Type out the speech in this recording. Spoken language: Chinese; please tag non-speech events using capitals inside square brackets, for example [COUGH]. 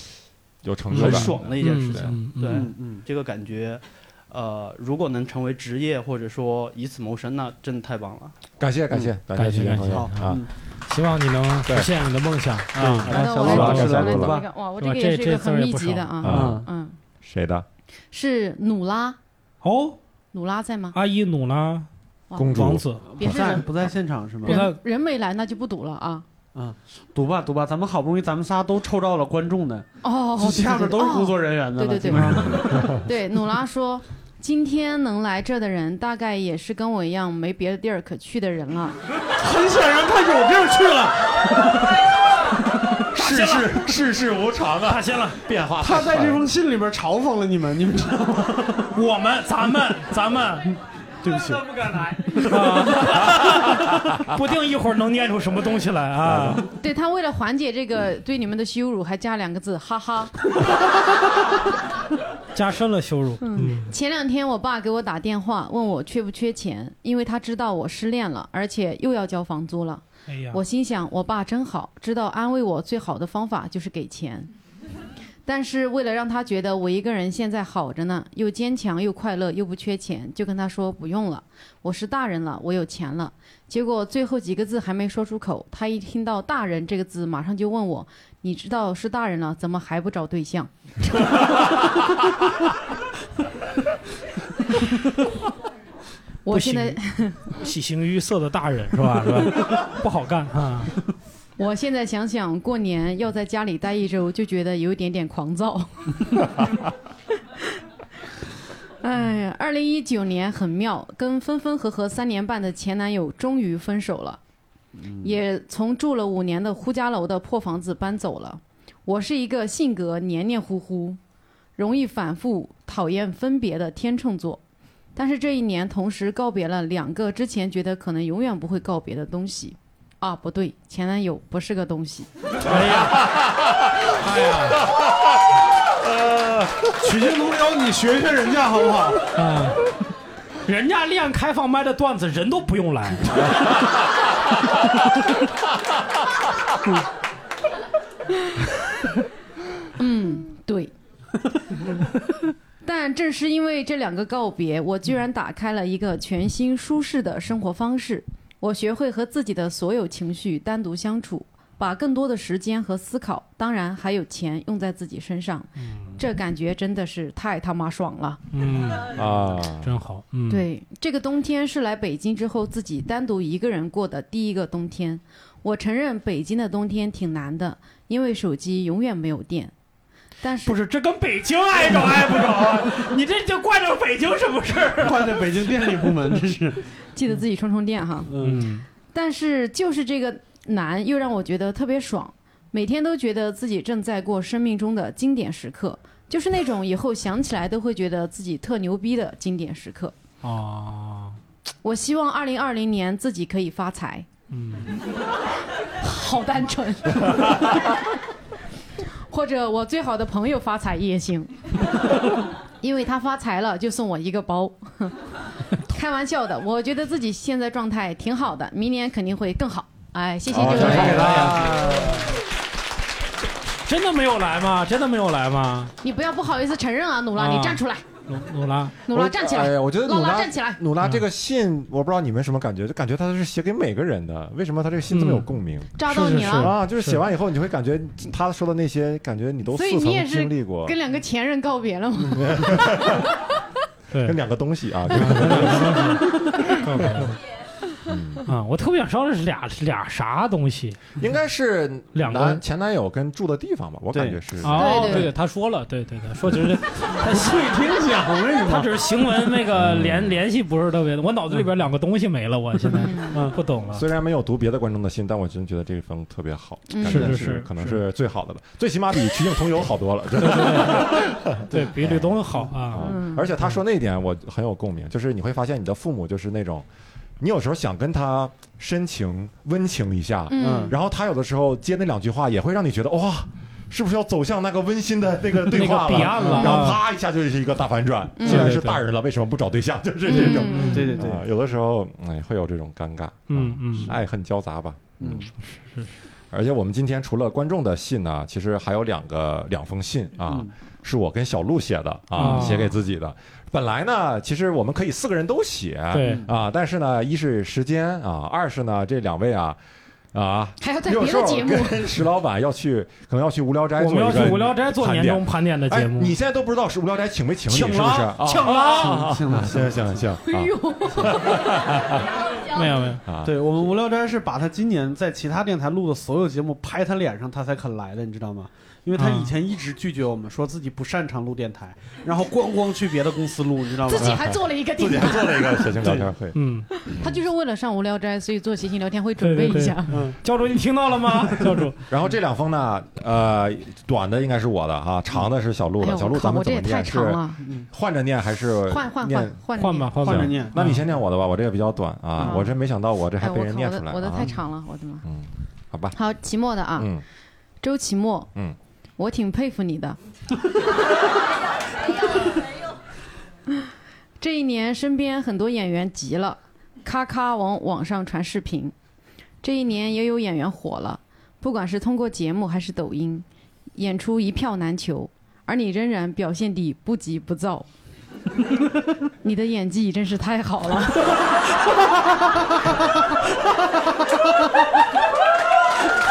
有成就很感，爽的一件事嗯情。嗯对嗯，嗯嗯，这个感觉，呃，如果能成为职业或者说以此谋生，那真的太棒了。 [LAUGHS] 感谢感谢嗯感感谢谢感朋谢友啊！嗯嗯希望你能实现你的梦想。啊，那小我鹿来老读师一个，来我来读读吧一个。哇，我哇这个这也是一这个字很儿也密不集少的啊。啊，嗯，谁的？是努拉，哦，努拉在吗？阿依努拉哇公王主子，别不是在人不在现场是吗不？在人人没来，那就不赌了啊。读吧读吧，咱们好不容易咱们仨都抽到了观众的，哦，对下面都是工。对对哦作人员的了，对对对基本上 [LAUGHS] 对，努拉说，今天能来这的人，大概也是跟我一样没别的地儿可去的人了。 [LAUGHS] 很显然他有地儿去了，世事世事无常啊，大仙了，变化他太在快这了封信里边嘲讽了你们，你们知道吗？我们咱们 [LAUGHS] 咱们对不起，不敢来， [LAUGHS] 不定一会儿能念出什么东西来啊！对他为了缓解这个对你们的羞辱，还加两个字，哈哈。加深了羞辱，嗯，前两天我爸给我打电话，问我缺不缺钱，因为他知道我失恋了，而且又要交房租了。哎呀，我心想，我爸真好，知道安慰我最好的方法就是给钱。但是为了让他觉得我一个人现在好着呢，又坚强又快乐又不缺钱，就跟他说不用了，我是大人了，我有钱了。结果最后几个字还没说出口，他一听到“大人”这个字，马上就问我：“你知道是大人了，怎么还不找对象？” [LAUGHS] 我不现行在喜形于色的大人是吧？是吧？不好干啊！我现在想想，过年要在家里待一周，就觉得有一点点狂躁。哎呀，二零一九年很妙，跟分分合合三年半的前男友终于分手了，也从住了五年的呼家楼的破房子搬走了。我是一个性格黏黏糊糊、容易反复讨厌分别的天秤座。但是这一年同时告别了两个之前觉得可能永远不会告别的东西，啊，不对，前男友不是个东西。 [LAUGHS] 哎哎曲靖龙妖，你学学人家好不好？啊，人家练开放麦的段子，人都不用 [LAUGHS] 来。嗯对。但正是因为这两个告别，我居然打开了一个全新舒适的生活方式。我学会和自己的所有情绪单独相处，把更多的时间和思考，当然还有钱用在自己身上。这感觉真的是太他妈爽了。嗯，啊，真好。嗯，，对，这个冬天是来北京之后自己单独一个人过的第一个冬天。我承认北京的冬天挺难的，因为手机永远没有电。但是不是这跟北京挨着挨不着啊？你这就惯着北京什么事儿？啊怪在北京电力部门，真是。记得自己充充电哈。嗯，但是就是这个难，又让我觉得特别爽，每天都觉得自己正在过生命中的经典时刻，就是那种以后想起来都会觉得自己特牛逼的经典时刻。哦，我希望二零二零年自己可以发财。嗯，好单 [LAUGHS] 纯。或者我最好的朋友发财也行，因为他发财了就送我一 [LAUGHS] 个包。开玩笑的，我觉得自己现在状态挺好的，明年肯定会更好。哎，谢谢好，这掌声位，给他。真的没有来吗？真的没有来吗？你不要不好意思承认啊，努拉，你啊站出来，努努拉，嗯努拉站起哎来，呀，我觉得努劳拉拉站起来。努拉这个信，我不知道你们什么感觉，就感觉他是写给每个人的。为什么他这个信这么有共鸣？扎到嗯是你是了。啊，就是写完以后，你会感觉他说的那些，感觉你都所似以你也曾是经历过， [LAUGHS] 嗯跟两个前任告别了吗？对跟，两个东西啊，告别了。啊，我特别想知道这是俩俩啥东西应该是两个男前男友跟住的地方吧，我感觉对是。哦，对对对，他说了，对对对，说只 [LAUGHS] 是他会听讲为什他么？只是嗯行文那个联联系不是特别，我脑子里边两个东西没了，我现在嗯不懂了。虽然没有读别的观众的信，但我真觉得这封特别好，嗯感觉是是是可能是最好的了，最起码 [LAUGHS] 比曲靖同游好多了。真的对比吕东好啊，啊而且他说那一点我很有共鸣，就是你会发现你的父母就是那种，你有时候想跟他深情温情一下，嗯，然后他有的时候接那两句话也会让你觉得哇。是不是要走向那个温馨的那个对话那个彼岸了然后啪一下就是一个大反转。嗯既然是大人了，为什么不找对象？就是这种。嗯对对对，啊，有的时候哎会有这种尴尬，嗯 [LAUGHS] 嗯爱恨交杂吧。嗯， [LAUGHS] 而且我们今天除了观众的信呢、其实还有两个两封信啊，嗯是我跟小鹿写的啊，哦写给自己的。本来呢，其实我们可以四个人都写，对啊，但是呢，一是时间啊，二是呢，这两位啊 [LAUGHS] 啊，还要在六别的兽节目，跟 [LAUGHS] 石老板要去，可能要去无聊斋我做一们个要去无聊斋做盘年点终盘点的哎，节目，你现在都不知道是无聊斋请没请你，请是不是？啊了，请了，行了，行行行，哎啊呦，没有没有，啊，嗯对我们无聊斋是把他今年在其他电台录的所有节目拍他脸上，他才肯来的，你知道吗？因为他啊以前一直拒绝我们，说自己不擅长录电台，然后咣咣去别的公司录，你知道吗自？己还做了一个自电己还做台，了一个写情聊天会。嗯，他就是为了上无聊斋，所以做谐星聊天会对准对备对一下。教嗯主你听到了吗？ [LAUGHS] 教主，然后这两封呢，呃，短的应该是我的啊，长的是小鹿哎的。呦，小我鹿，靠，咱我们怎这么也太念？长是了，换着念还是换换念换？换换吧吧。换换着 [LAUGHS] 吧，念那你先念嗯我的吧，我这个比较短啊啊。我这没想到我这还哎，被我人靠，念我出的来我的啊太。长了，我的妈！嗯，好吧，好，期末的啊，嗯，周期末，嗯，我挺佩服你的。这一年，身边很多演员急了，咔咔往网上传视频。这一年，也有演员火了，不管是通过节目还是抖音，演出一票难求。而你仍然表现地不急不躁，你的演技真是太好了。